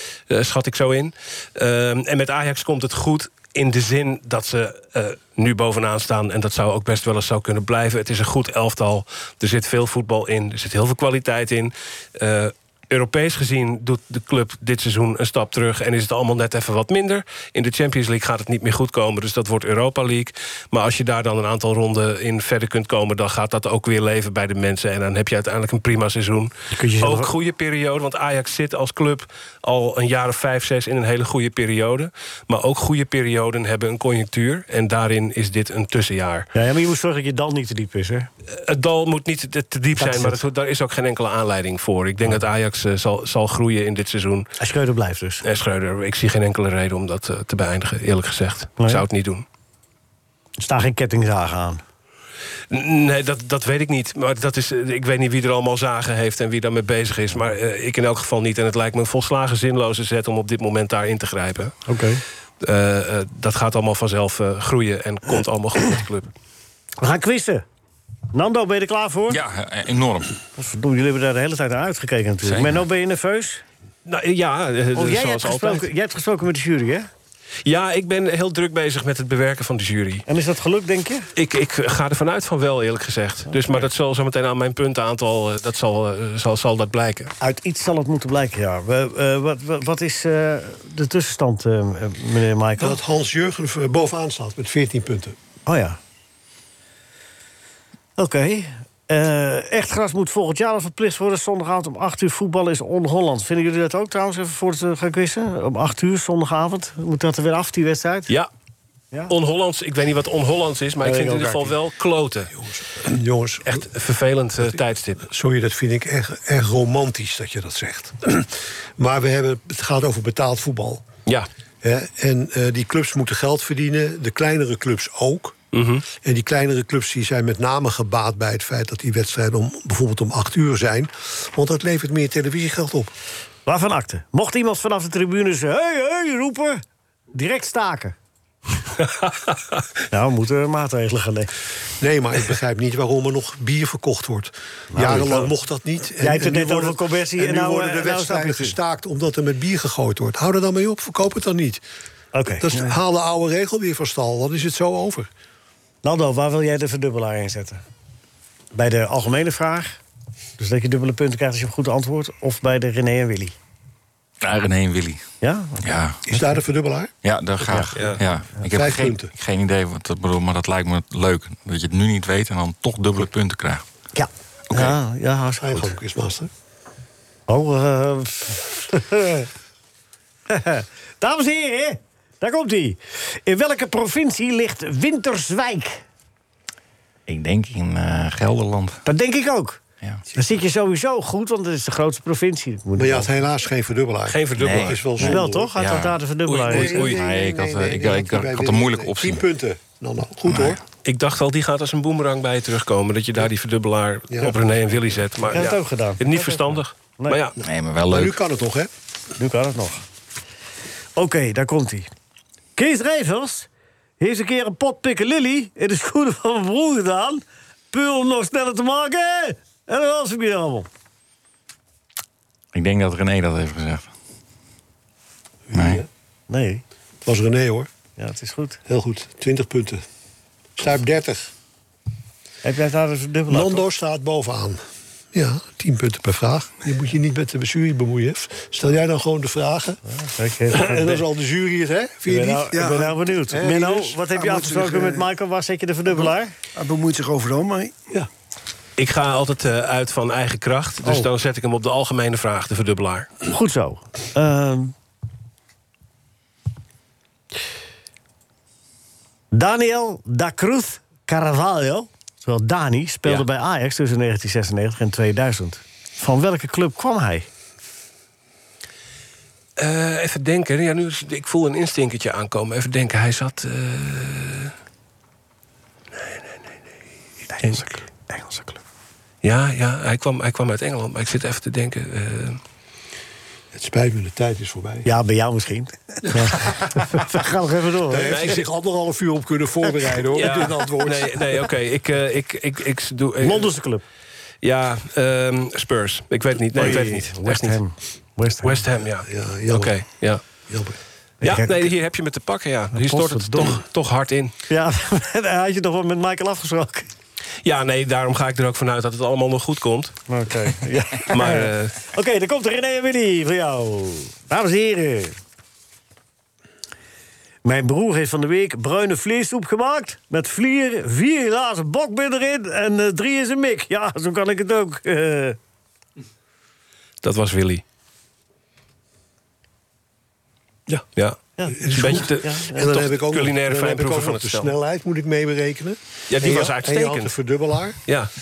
eh, schat ik zo in. Ehm, en met Ajax komt het goed in de zin dat ze eh, nu bovenaan staan. En dat zou ook best wel eens zo kunnen blijven. Het is een goed elftal. Er zit veel voetbal in. Er zit heel veel kwaliteit in. Eh, Europees gezien doet de club dit seizoen een stap terug en is het allemaal net even wat minder. In de Champions League gaat het niet meer goed komen, dus dat wordt Europa League. Maar als je daar dan een aantal ronden in verder kunt komen, dan gaat dat ook weer leven bij de mensen. En dan heb je uiteindelijk een prima seizoen. kunt jezelf Ook ook- goede periode, want Ajax zit als club al een jaar of vijf, zes in een hele goede periode. Maar ook goede perioden hebben een conjunctuur en daarin is dit een tussenjaar. Ja, ja, maar je moet zorgen dat je dan niet te diep is, hè? Het dal moet niet te- te diep Dat is zijn, maar het. dat- daar is ook geen enkele aanleiding voor. Ik denk dat Ajax eh, zal, zal groeien in dit seizoen. En Schreuder blijft dus. En Eh, Schreuder, ik zie geen enkele reden om dat eh, te beëindigen, eerlijk gezegd. Nee. Ik zou het niet doen. Er staan geen kettingzagen aan. N- Nee, dat, dat weet ik niet. Maar dat is, eh, ik weet niet wie er allemaal zagen heeft en wie daarmee bezig is. Maar eh, ik in elk geval niet. En het lijkt me een volslagen zinloze zet om op dit moment daarin te grijpen. Oké. Eh, eh, dat gaat allemaal vanzelf eh, groeien en komt allemaal goed met de club. We gaan quizzen. Nando, ben je er klaar voor? Ja, eh, enorm. Jullie hebben daar de hele tijd naar uitgekeken natuurlijk. Zeker. Menno, ben je nerveus? Nou, eh, ja, eh, Oh, jij, hebt zoals altijd. gesproken, jij hebt gesproken met de jury, hè? Ja, ik ben heel druk bezig met het bewerken van de jury. En is dat gelukt, denk je? Ik, ik ga er vanuit van wel, eerlijk gezegd. Dus, maar dat zal zometeen aan mijn puntenaantal... eh, dat zal, eh, zal, zal dat blijken. Uit iets zal het moeten blijken, ja. We, eh, wat, wat, wat is eh, de tussenstand, eh, meneer Michael? Dat Hans Jurgen eh, bovenaan staat met 14 punten. Oh ja. Oké. Eh, echt gras moet volgend jaar al verplicht worden. Zondagavond om 8 uur voetbal is on-Holland. Vinden jullie dat ook trouwens, even voor het eh, gaan quizzen? Om 8 uur zondagavond. Moet dat er weer af, die wedstrijd? Ja. On-Hollands, ik weet niet wat on-Hollands is... maar ik Nee, vind het in ik ieder ook geval wel kloten. Jongens, echt een vervelend eh, tijdstip. Sorry, dat vind ik echt, echt romantisch dat je dat zegt. maar we hebben, het gaat over betaald voetbal. Ja. Hè? En eh, die clubs moeten geld verdienen, de kleinere clubs ook. En die kleinere clubs die zijn met name gebaat bij het feit dat die wedstrijden om, bijvoorbeeld om acht uur zijn. Want dat levert meer televisiegeld op. Waarvan akte? Mocht iemand vanaf de tribune zeggen... hey, hey, roepen, direct staken. nou, moeten er maatregelen gaan nemen. Nee, maar ik begrijp niet waarom er nog bier verkocht wordt. Jarenlang Nou, ik- mocht dat niet. Jij hebt het nu net over worden- commercie en en nu nou, worden eh, de nou snap wedstrijden ik het. gestaakt omdat er met bier gegooid wordt. Hou er dan mee op, verkoop het dan niet. Oké. Dat is, Ja. haal de oude regel weer van stal, dan is het zo over. Nando, waar wil jij de verdubbelaar in zetten? Bij de algemene vraag, dus dat je dubbele punten krijgt als je op goed antwoord... of bij de René en Willy? Ja, René en Willy. Ja? Ja, Is daar de verdubbelaar? ja daar graag. Ja. Ik heb Vijf geen, punten. geen idee wat dat bedoelt, maar dat lijkt me leuk. Dat je het nu niet weet en dan toch dubbele punten krijgt. Ja. Ja, ja, hartstikke goed. Quizmaster. Oh, eh, Dames en heren, daar komt hij. In welke provincie ligt Winterswijk? Ik denk in eh, Gelderland. Dat denk ik ook. Dan zit je sowieso goed, want dat is de grootste provincie. Moet Maar ik je wel- had helaas geen verdubbelaar. Geen verdubbelaar. Dat is wel Nee. zonde. Wel, toch? Had dat daar de verdubbelaar in? Nee, Oei, nee, Nee, ik had, eh, ik- ik- ik had Willy. een moeilijke Nee, optie. 10 punten. Nou, nou, goed hoor. Ik dacht al, die gaat als een boemerang bij je terugkomen. Dat je daar die verdubbelaar Ja. op René en Willy zet. Maar Ik heb ja, het ook gedaan. Niet verstandig. Nee. Maar ja. Nee, maar wel Maar nu leuk. kan het nog, hè? Nu kan het nog. Oké, daar komt hij. Kees Rijvers heeft een keer een pot pikken Lily in de schoenen van mijn broer gedaan. Puur om nog sneller te maken. En dan was ik weer allemaal. Ik denk dat René dat heeft gezegd. Nee, Het was René hoor. ja, het is goed. Heel goed. 20 punten. Stuip 30. Heb jij daar dus een verdubbelaar? Nando staat bovenaan. Ja, 10 punten per vraag. Je moet je niet met de jury bemoeien. Stel jij dan gewoon de vragen. en dan zal de jury het, hè? Ik Vind je ben, niet? nou, ik ben nou benieuwd. Hè, Menno, dus? wat heb je hij moet zich, afgesproken eh, met Michael? Waar zet je de verdubbelaar? Hij bemoeit zich overal mee. Ja. Ik ga altijd eh, uit van eigen kracht. Dus Oh. dan zet ik hem op de algemene vraag, de verdubbelaar. Goed zo. Ehm. Daniel da Cruz Carvalho, terwijl Dani, speelde Ja. bij Ajax tussen 1996 en 2000. Van welke club kwam hij? Eh, even denken. Ja, nu, is- ik voel een instinkertje aankomen. Even denken. Hij zat... eh, Nee, nee, nee. nee. Ik denk- Engelse club. Ja, ja hij, kwam, hij kwam uit Engeland. Maar ik zit even te denken. eh, Oh, Het spijt me, de tijd is voorbij. Ja, bij jou misschien. We gaan nog even door. Daar hoor. heeft hij zich anderhalf uur op kunnen voorbereiden, hoor. ja. Op dit antwoord. Nee, nee oké. Ik, eh, ik, ik, ik doe... eh, Londense club. Ja, ehm, Spurs. Ik weet het niet. Nee, ik weet het niet. Echt West niet. Ham. West Ham. West Ham, ja. Ja, Oké, jammer. ja. jammer. Ja, Kijk, nee, hier heb je me te pakken, ja. Hier stort het potverdomme. toch, toch hard in. Ja, daar had je toch wel met Michael afgesproken. Ja, nee, daarom ga ik er ook vanuit dat het allemaal nog goed komt. Oké. Ja. Maar eh, Oké, dan komt er René en Willy voor jou. Dames en heren. Mijn broer heeft van de week bruine vleessoep gemaakt. Met vlier, vier glazen bokbin erin en eh, drie is een mik. Ja, zo kan ik het ook. Eh, dat was Willy. Ja. Ja. ja. Het is Een beetje goed. te- En dan toch heb ik ook nog- culinaire dan heb ik fijnproever ook van nog het de stel. snelheid, moet ik mee berekenen. Ja, die En je- was En je had uitstekend. de verdubbelaar. Ja,